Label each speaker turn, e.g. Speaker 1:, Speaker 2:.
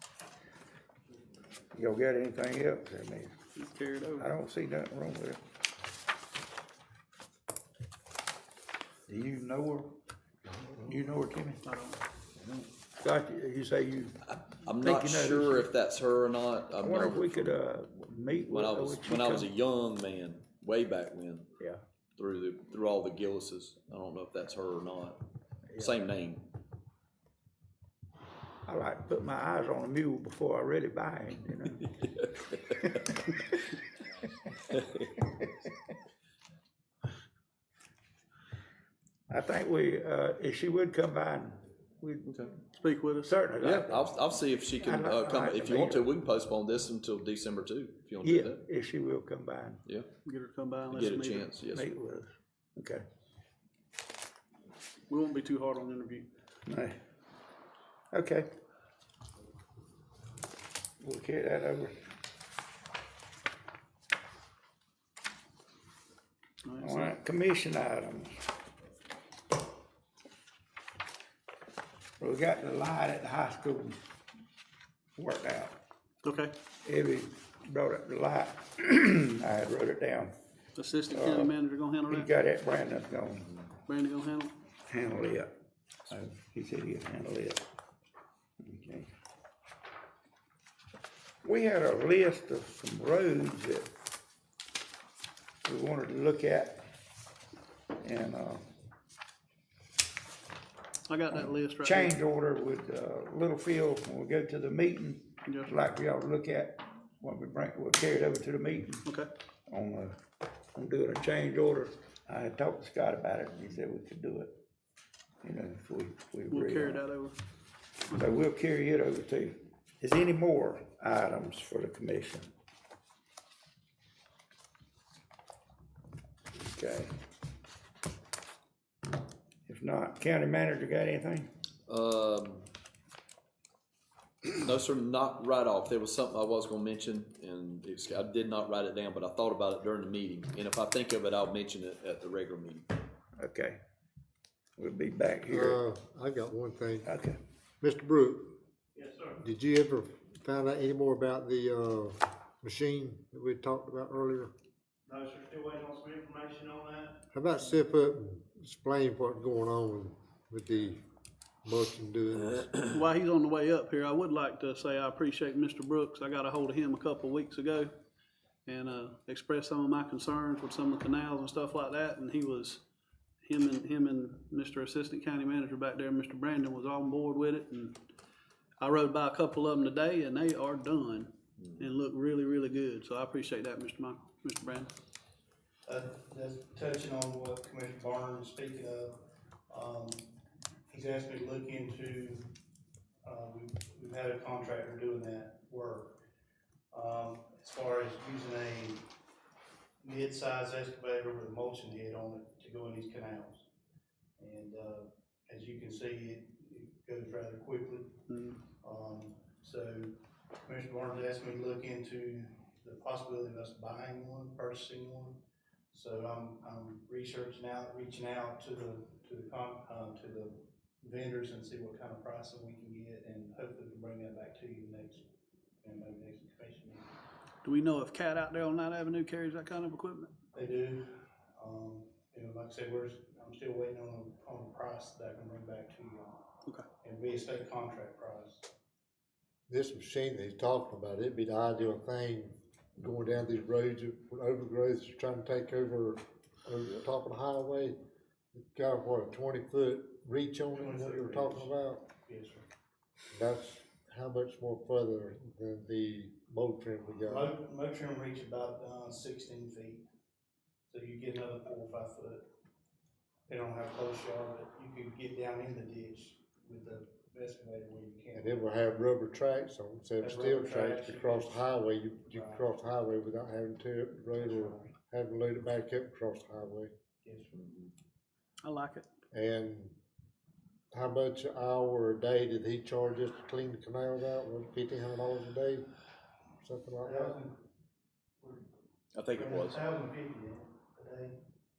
Speaker 1: y'all got anything else? I mean,
Speaker 2: He's carried
Speaker 1: I
Speaker 2: over.
Speaker 1: don't see nothing wrong with it. Do you know her? You know her, Timmy?
Speaker 2: I don't-
Speaker 1: Scott, you you say you,
Speaker 3: I'm
Speaker 1: Think
Speaker 3: not
Speaker 1: you know
Speaker 3: sure if that's her or not.
Speaker 1: I
Speaker 3: I'm
Speaker 1: wonder
Speaker 3: not,
Speaker 1: if we could, uh, meet with
Speaker 3: when I
Speaker 1: her.
Speaker 3: was
Speaker 1: would she
Speaker 3: when I was a
Speaker 1: come?
Speaker 3: young man, way back when,
Speaker 1: Yeah,
Speaker 3: through the through all the Gillises. I don't know if that's her or not. Same name.
Speaker 1: I like to put my eyes on a mule before I really buy it, you know? I think we, uh, if she would come by and we
Speaker 3: Okay.
Speaker 2: Speak with us.
Speaker 1: certainly
Speaker 3: Yeah,
Speaker 1: like to-
Speaker 3: I'll, I'll see if she can
Speaker 1: I'd like-
Speaker 3: uh,
Speaker 1: I'd
Speaker 3: come.
Speaker 1: like to
Speaker 3: If you want
Speaker 1: meet
Speaker 3: to,
Speaker 1: her.
Speaker 3: we can postpone this until December too. If you want to
Speaker 1: Yeah,
Speaker 3: do that,
Speaker 1: if she will come by and
Speaker 3: yeah,
Speaker 2: Get her to come by and let's
Speaker 3: get a
Speaker 2: meet her.
Speaker 3: chance. Yes, sir.
Speaker 1: meet with us. Okay.
Speaker 2: We won't be too hard on the interview.
Speaker 1: No. Okay. We'll carry that over.
Speaker 2: All right,
Speaker 1: All
Speaker 2: so
Speaker 1: right, commission items. We got the light at the high school worked out.
Speaker 2: Okay,
Speaker 1: Evie brought up the light. I had wrote it down.
Speaker 2: assistant county manager gonna handle
Speaker 1: He
Speaker 2: that?
Speaker 1: got it, Brandon's gonna
Speaker 2: Brandy gonna handle? it?
Speaker 1: handle it. Uh, He said he'd handle it. Okay. We had a list of some roads that we wanted to look at. And, uh,
Speaker 2: I got that list right here.
Speaker 1: change order with, uh, Littlefield when we go to the meeting.
Speaker 2: Yes.
Speaker 1: Like we ought to look at, what we bring, we'll carry it over to the meeting
Speaker 2: Okay,
Speaker 1: on, uh, on doing a change order. I had talked to Scott about it, and he said we could do it, you know, if we, we
Speaker 2: we'll
Speaker 1: agree on
Speaker 2: carry
Speaker 1: it.
Speaker 2: that over.
Speaker 1: So we'll carry it over to you. Is there any more items for the commission? Okay. If not, county manager got anything?
Speaker 3: Um, no, sir, not right off. There was something I was going to mention, and it's, I did not write it down, but I thought about it during the meeting. And if I think of it, I'll mention it at the regular meeting.
Speaker 1: Okay. We'll be back here.
Speaker 4: Uh, I got one thing.
Speaker 1: Okay.
Speaker 4: Mr. Brooke? Yes, sir. Did you ever find out any more about the, uh, machine that we talked about earlier?
Speaker 5: No, sir, still waiting on some information on that.
Speaker 4: How about step up and explain what's going on with the mulch and doing?
Speaker 2: While he's on the way up here, I would like to say I appreciate Mr. Brooks. I got a hold of him a couple of weeks ago and, uh, expressed some of my concerns with some of the canals and stuff like that, and he was, him and, him and Mr. Assistant County Manager back there, Mr. Brandon, was on board with it, and I rode by a couple of them today, and they are done and look really, really good, so I appreciate that, Mr. Michael, Mr. Brandon.
Speaker 5: Uh, just touching on what Commissioner Barnes was speaking of, um, he's asked me to look into, uh, we've, we've had a contractor doing that work. Um, as far as using a mid-size excavator with a mulching head on it to go in these canals. And, uh, as you can see, it, it goes rather quickly.
Speaker 2: Mm.
Speaker 5: Um, so Commissioner Barnes asked me to look into the possibility of us buying one, purchasing one. So I'm, I'm researching out, reaching out to the, to the con, uh, to the vendors and see what kind of pricing we can get and hopefully can bring that back to you next, and maybe next commission meeting.
Speaker 2: Do we know if Cat out there on Ninth Avenue carries that kind of equipment?
Speaker 5: They do, um, you know, like I said, we're, I'm still waiting on, a- on a price that I can bring back to you.
Speaker 2: Okay.
Speaker 5: And we expect contract price.
Speaker 4: This machine that he's talking about, it'd be the ideal thing going down these roads with overgrowth, that's trying to take over, over the top of the highway. It's Got what, a twenty foot reach on it, what we were talking about?
Speaker 5: Yes, sir.
Speaker 4: That's how much more further than the mold trim we got.
Speaker 5: Mo- Mow trim reach about uh, sixteen feet, so you get another four or five foot. They don't have close you are, but you can get down in the ditch with the excavator where you
Speaker 4: And
Speaker 5: can.
Speaker 4: it will have rubber tracks on, it, so
Speaker 5: Have
Speaker 4: it's steel
Speaker 5: rubber
Speaker 4: tracks
Speaker 5: tracks,
Speaker 4: to
Speaker 5: you
Speaker 4: cross the
Speaker 5: can-
Speaker 4: highway, you, you can
Speaker 5: Right.
Speaker 4: cross the highway without having to tear up the road
Speaker 5: That's
Speaker 4: or
Speaker 5: right.
Speaker 4: having to load it back up and cross the highway.
Speaker 5: Yes, sir.
Speaker 2: I like it.
Speaker 4: And how much an hour a day did he charge us to clean the canals out? Was it fifteen hundred dollars a day? Something like that?
Speaker 5: Thousand-
Speaker 3: I think it was.
Speaker 5: Thousand fifty a day.